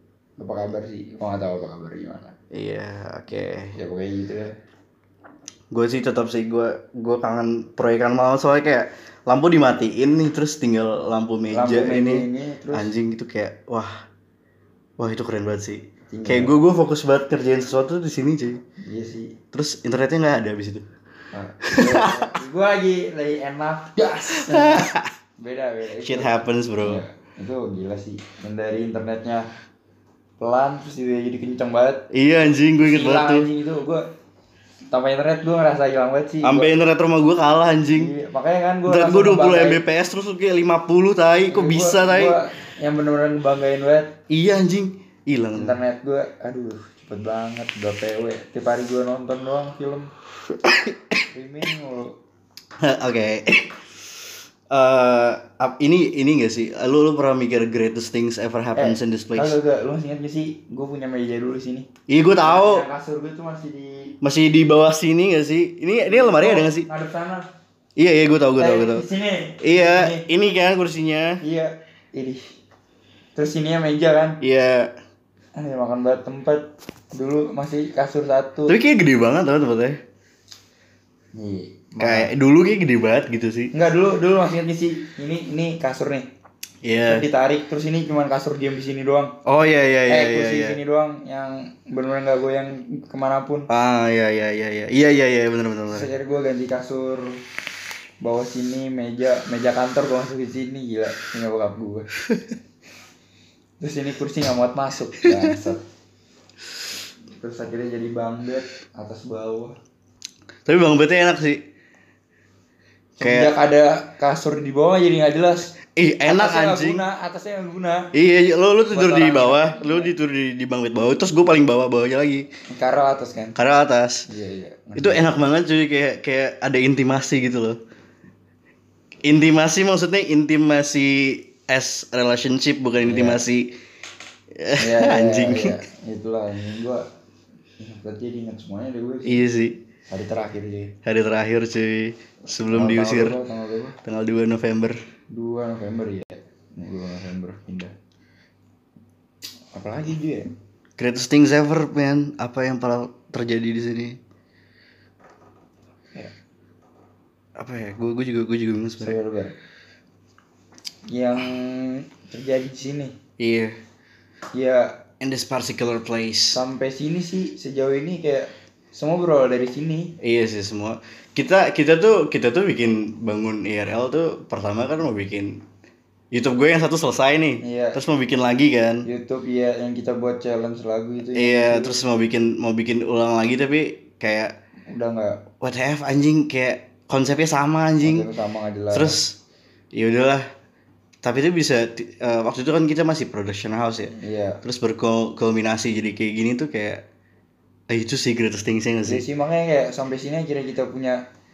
apa kabar sih gue nggak tahu apa kabar gimana Iya, oke. ya pokoknya gitu ya gue sih tetap sih gue gue kangen proyekan malam soalnya kayak lampu dimatiin nih terus tinggal lampu meja lampu meja ini, ini terus anjing itu kayak wah wah itu keren banget sih Tinggal. ya? kayak gue gue fokus banget kerjain sesuatu di sini cuy iya sih terus internetnya nggak ada abis itu gue lagi lagi enak gas beda beda shit happens bro Iya, itu gila sih Dan dari internetnya pelan terus dia jadi kenceng banget iya anjing gue inget banget hilang tuh anjing itu gue tanpa internet gue ngerasa hilang banget sih sampai internet rumah gue kalah anjing Iya, makanya kan gue internet gue 20 mbps terus lu kayak 50 tai Iya, kok bisa tai yang bener-bener banggain banget iya anjing hilang internet gue aduh cepet banget udah pw tiap hari gue nonton doang film streaming mulu Oke. Eh, ap- ini ini gak sih? Lu, lu pernah mikir greatest things ever happens in this place? Eh, Kagak gak, lu masih ingat gak sih? Gue punya meja dulu sini. Iya gue tahu. Yang kasur gue tuh masih di Masih di bawah sini gak sih? Ini ini lemari ada gak sih? Ngadep sana. Iya iya gue tahu gue tahu Eh, gue tahu. di Sini. Di Iya, ini kan kursinya. sini. Iya. Ini. Terus sini meja kan. Iya. Ah, ya makan banget tempat. dulu masih kasur satu Tapi kayak gede banget tau tempatnya. Iya. Kayak dulu kayak gede banget gitu sih. Enggak dulu dulu maksudnya nih sih ini ini kasur nih Iya. ditarik terus ini cuman kasur diam di sini doang Oh iya iya iya eh iya. kursi iya. di sini doang yang benar-benar nggak goyang kemanapun Ah iya iya iya iya. Iya iya iya benar benar. benar. Secara gue ganti kasur bawah sini meja meja kantor gue masuk di sini gila punya bokap gue terus ini kursi nggak muat masuk bangsat. terus akhirnya jadi bang bed atas bawah Tapi Bang Betnya enak sih. sejak ada kasur di bawah jadi nggak jelas Ih, enak Atasnya nggak anjing. guna atasnya nggak guna Iya, iya, lo lo tidur Buat di orang bawah, lo tidur di di bangkit bawah, terus gue paling bawah bawahnya lagi, karel atas kan karena atas. iya iya Itu enak banget cuy, kayak kayak ada intimasi gitu loh. Intimasi maksudnya intimasi as relationship bukan intimasi Iya, iya, anjing. iya. itulah anjing gue berarti dia ingat semuanya deh gue Iya sih, hari terakhir jadi hari terakhir cuy, sebelum Tanggal diusir berapa, tanggal berapa? tanggal 2 November. 2 November ya 2 November pindah apalagi dia ya? Greatest things ever, man. Apa yang pernah terjadi di sini? ya Apa ya? Gue gue juga gue juga bingung sebenarnya. sabar sabar. yang terjadi di sini Iya. ya In this particular place. sampai sini sih sejauh ini kayak semua berawal dari sini Iya sih semua. Kita kita tuh kita tuh bikin bangun IRL tuh pertama kan mau bikin YouTube gue yang satu selesai nih. Iya. Terus mau bikin lagi kan. YouTube ya yang kita buat challenge lagu itu ya, Iya, terus mau bikin mau bikin ulang lagi tapi kayak udah nggak what the F anjing kayak konsepnya sama anjing. konten sama nggak jelas Terus ya udahlah. Tapi itu bisa ti- eh, waktu itu kan kita masih production house ya. iya Terus berkulminasi jadi kayak gini tuh kayak eh, itu sih greatest things nya jadi Iya sih? Iya sih makanya kayak sampai sini akhirnya kita punya